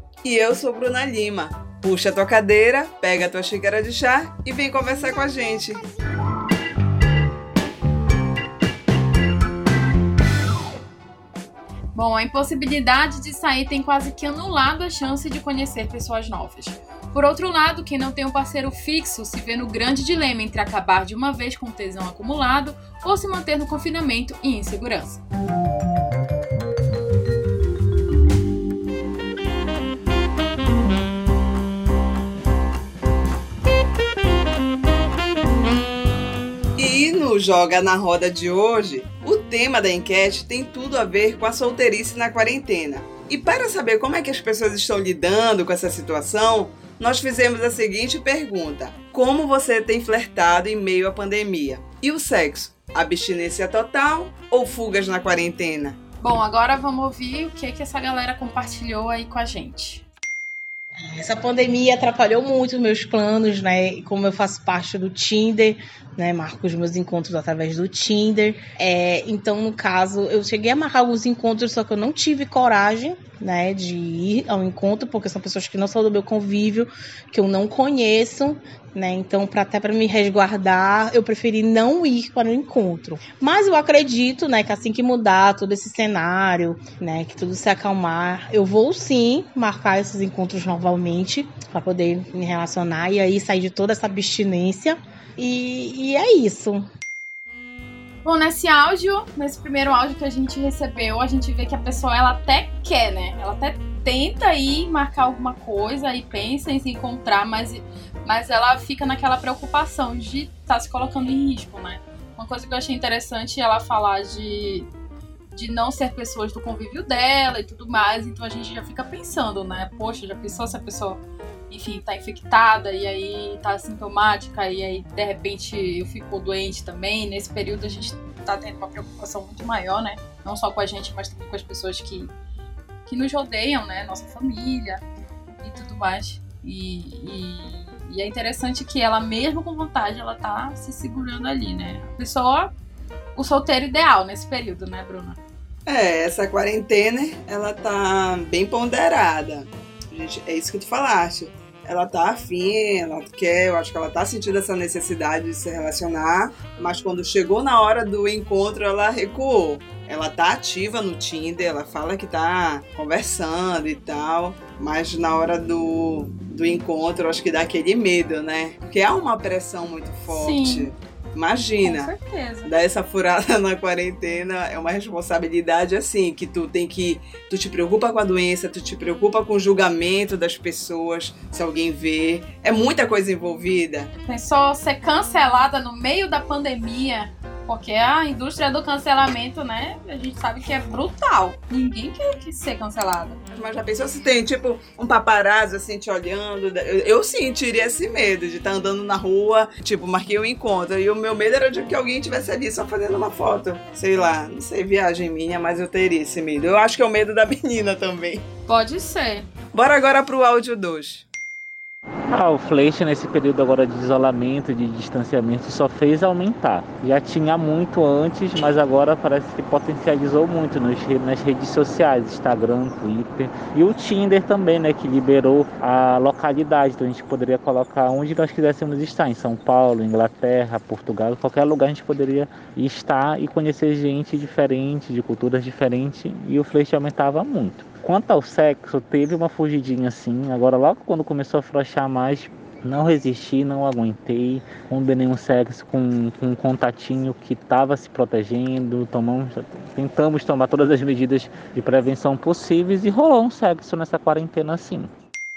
E eu sou Bruna Lima. Puxa a tua cadeira, pega a tua xícara de chá e vem conversar com a gente. Bom, a impossibilidade de sair tem quase que anulado a chance de conhecer pessoas novas. Por outro lado, quem não tem um parceiro fixo se vê no grande dilema entre acabar de uma vez com o tesão acumulado ou se manter no confinamento e insegurança. E no Joga na Roda de hoje, o tema da enquete tem tudo a ver com a solteirice na quarentena. E para saber como é que as pessoas estão lidando com essa situação, nós fizemos a seguinte pergunta: Como você tem flertado em meio à pandemia? E o sexo? Abstinência total ou fugas na quarentena? Bom, agora vamos ouvir o que, que essa galera compartilhou aí com a gente. Essa pandemia atrapalhou muito meus planos, né? Como eu faço parte do Tinder, né? Marco os meus encontros através do Tinder. É, então, no caso, eu cheguei a marcar alguns encontros, só que eu não tive coragem, né? De ir ao encontro, porque são pessoas que não são do meu convívio, que eu não conheço, né? Então, pra, até para me resguardar, eu preferi não ir para o encontro. Mas eu acredito, né, que assim que mudar todo esse cenário, né, que tudo se acalmar, eu vou sim marcar esses encontros novamente para poder me relacionar e aí sair de toda essa abstinência. E, e é isso. Bom, nesse áudio, nesse primeiro áudio que a gente recebeu, a gente vê que a pessoa ela até quer, né? Ela até tenta ir marcar alguma coisa e pensa em se encontrar, mas mas ela fica naquela preocupação de estar tá se colocando em risco, né? Uma coisa que eu achei interessante é ela falar de, de não ser pessoas do convívio dela e tudo mais, então a gente já fica pensando, né? Poxa, já pensou se a pessoa, enfim, tá infectada e aí tá sintomática e aí de repente eu fico doente também. Nesse período a gente tá tendo uma preocupação muito maior, né? Não só com a gente, mas também com as pessoas que, que nos rodeiam, né? Nossa família e tudo mais. e, e e é interessante que ela, mesmo com vontade, ela tá se segurando ali, né? A pessoa, o solteiro ideal nesse período, né, Bruna? É, essa quarentena, ela tá bem ponderada. Gente, é isso que tu falaste. Ela tá afim, ela quer, eu acho que ela tá sentindo essa necessidade de se relacionar, mas quando chegou na hora do encontro, ela recuou. Ela tá ativa no Tinder, ela fala que tá conversando e tal, mas na hora do, do encontro, acho que dá aquele medo, né? Porque há uma pressão muito forte. Sim. Imagina. Com certeza. Dar essa furada na quarentena é uma responsabilidade assim, que tu tem que. Tu te preocupa com a doença, tu te preocupa com o julgamento das pessoas, se alguém vê. É muita coisa envolvida. Pensou ser cancelada no meio da pandemia porque a indústria do cancelamento, né? A gente sabe que é brutal. Ninguém quer, que ser cancelado. Mas já pensou se tem, tipo, um paparazzo assim te olhando? Eu, eu sentiria esse medo de estar tá andando na rua, tipo, marquei um encontro. E o meu medo era de que alguém estivesse ali só fazendo uma foto. Sei lá, não sei, viagem minha, mas eu teria esse medo. Eu acho que é o medo da menina também. Pode ser. Bora agora pro áudio 2. Ah, o flerte nesse período agora de isolamento, de distanciamento, só fez aumentar. Já tinha muito antes, mas agora parece que potencializou muito nos, nas redes sociais, Instagram, Twitter e o Tinder também, né, que liberou a localidade, então a gente poderia colocar onde nós quiséssemos estar, em São Paulo, Inglaterra, Portugal, qualquer lugar a gente poderia estar e conhecer gente diferente, de culturas diferentes, e o flerte aumentava muito. Quanto ao sexo, teve uma fugidinha assim. Agora, logo quando começou a frouxar mais, não resisti, não aguentei. Combinei um sexo com, com um contatinho que estava se protegendo. Tomamos, tentamos tomar todas as medidas de prevenção possíveis e rolou um sexo nessa quarentena assim.